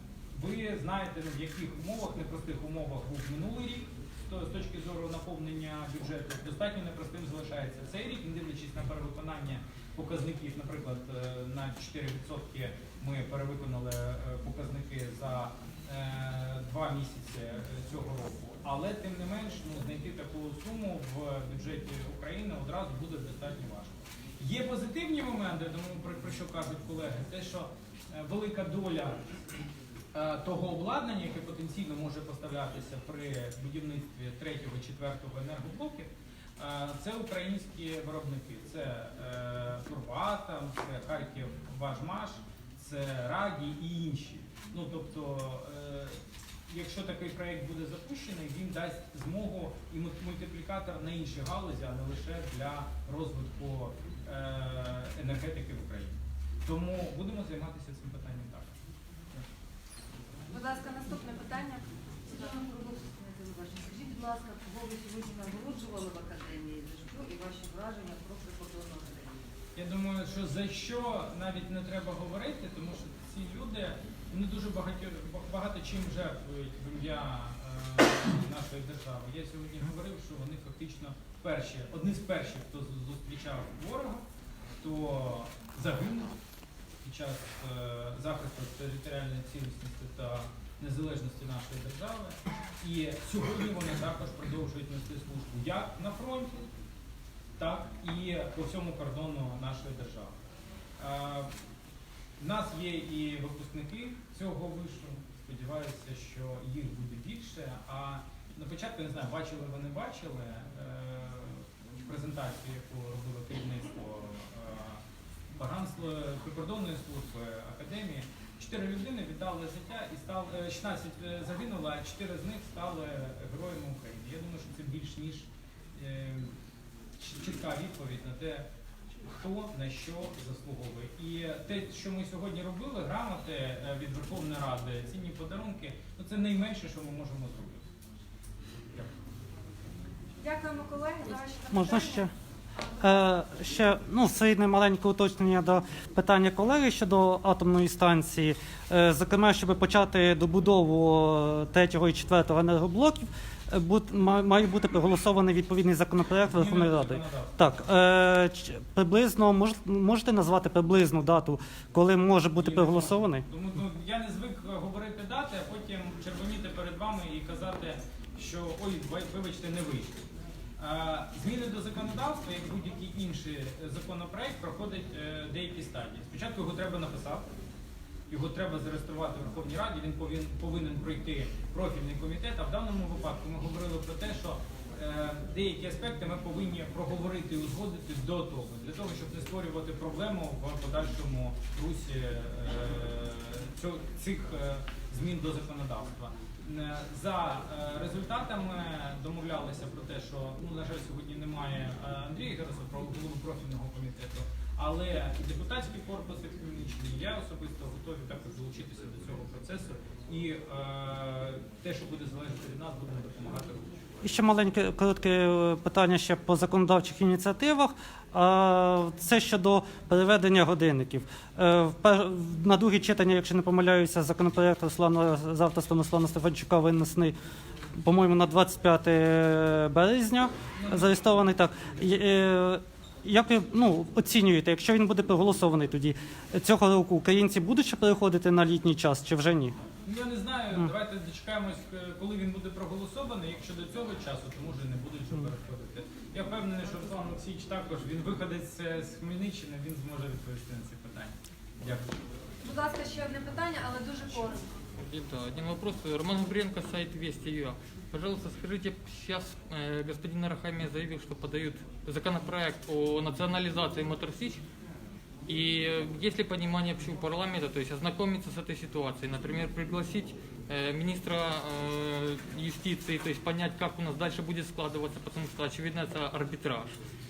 Ви знаєте, в яких умовах, непростих умовах був минулий рік з точки зору наповнення бюджету. Достатньо непростим залишається цей рік, не дивлячись на перевиконання показників, наприклад, е, на 4% ми перевиконали е, показники за е, два місяці цього року. Але тим не менш, ну, знайти таку суму в бюджеті України одразу буде достатньо важко. Є позитивні моменти, тому про, про що кажуть колеги, те, що велика доля того обладнання, яке потенційно може поставлятися при будівництві третього, четвертого енергоблоків, це українські виробники. Це е, Турбатом, це Харків Важмаш, це Раді і інші. Ну тобто, е, якщо такий проєкт буде запущений, він дасть змогу і мультиплікатор на інші галузі, а не лише для розвитку е, енергетики в Україні. Тому будемо займатися цим питанням так. Будь ласка, наступне питання. Ласка, кого ви сьогодні нагороджували в академії, за що і ваші враження про прикордонну академію? Я думаю, що за що навіть не треба говорити, тому що ці люди Вони дуже багато, багато чим жертвують в ім'я е, нашої держави. Я сьогодні говорив, що вони фактично перші, одні з перших, хто зустрічав ворога, хто загинув під час е, захисту територіальної цілісності та незалежності нашої держави. І сьогодні вони також продовжують нести службу як на фронті, так і по всьому кордону нашої держави. Е, У нас є і випускники цього вишу. Сподіваюся, що їх буде більше. А на початку не знаю, бачили ви не бачили е, презентацію, яку робило керівництво е, Баганство прикордонної служби академії. Чотири людини віддали життя і стали е, 16 загинуло, а 4 з них стали героями України. Я думаю, що це більш ніж е, чітка відповідь на те, хто на що заслуговує. І те, що ми сьогодні робили, грамоти е, від Верховної Ради, цінні подарунки, ну це найменше, що ми можемо зробити. Дякую. Дякуємо, колеги, Можна ще? Е, ще ну, своє маленьке уточнення до питання колеги щодо атомної станції. Е, зокрема, щоб почати добудову третього і четвертого енергоблоків, е, бут- ма- має бути проголосований відповідний законопроект Верховної Ради. Так, е, ч- приблизно мож, можете назвати приблизну дату, коли може бути проголосований? Тому ну, я не звик е, говорити дати, а потім червоніти перед вами і казати, що ой, ви- вибачте, не вийшло. Зміни до законодавства, як будь-який інший законопроект, проходить е, деякі стадії. Спочатку його треба написати, його треба зареєструвати в Верховній Раді, він повинен, пройти профільний комітет. А в даному випадку ми говорили про те, що е, деякі аспекти ми повинні проговорити і узгодити до того, для того, щоб не створювати проблему в подальшому русі е, цих змін до законодавства. Е, За е, результатами домовлялися про те, що ну на жаль, сьогодні немає е, Андрія Гераса, про голову профільного комітету, але депутатський корпус від Хмельниччини, я особисто готові також долучитися до цього процесу. І е, те, що буде залежати від нас, будемо допомагати. І ще маленьке коротке е, питання ще по законодавчих ініціативах. А, Це щодо переведення годинників. Е, На друге читання, якщо не помиляюся, законопроект Руслана з авторством Руслана Стефанчука винесений, по-моєму, на 25 березня. Зареєстрований так. Е, Як ви ну, оцінюєте, якщо він буде проголосований тоді цього року, українці будуть ще переходити на літній час чи вже ні? Ну, Я не знаю, давайте дочекаємось, е, коли він буде проголосований. Якщо до цього часу, то може не будуть що переходити. Я впевнений, що Руслан Олексійович також він виходець е, з Хмельниччини, він зможе відповісти на ці питання. Дякую. Будь ласка, ще одне питання, але дуже коротко. Да, один вопрос. Роман Губренко, сайт Вести.ua. Пожалуйста, скажите, сейчас э, господин Арахамия заявил, что подают законопроект о национализации Моторсич. И э, есть ли понимание почему парламента, то есть ознакомиться с этой ситуацией, например, пригласить э, министра э, юстиции, то есть понять, как у нас дальше будет складываться, потому что, очевидно, это арбитраж.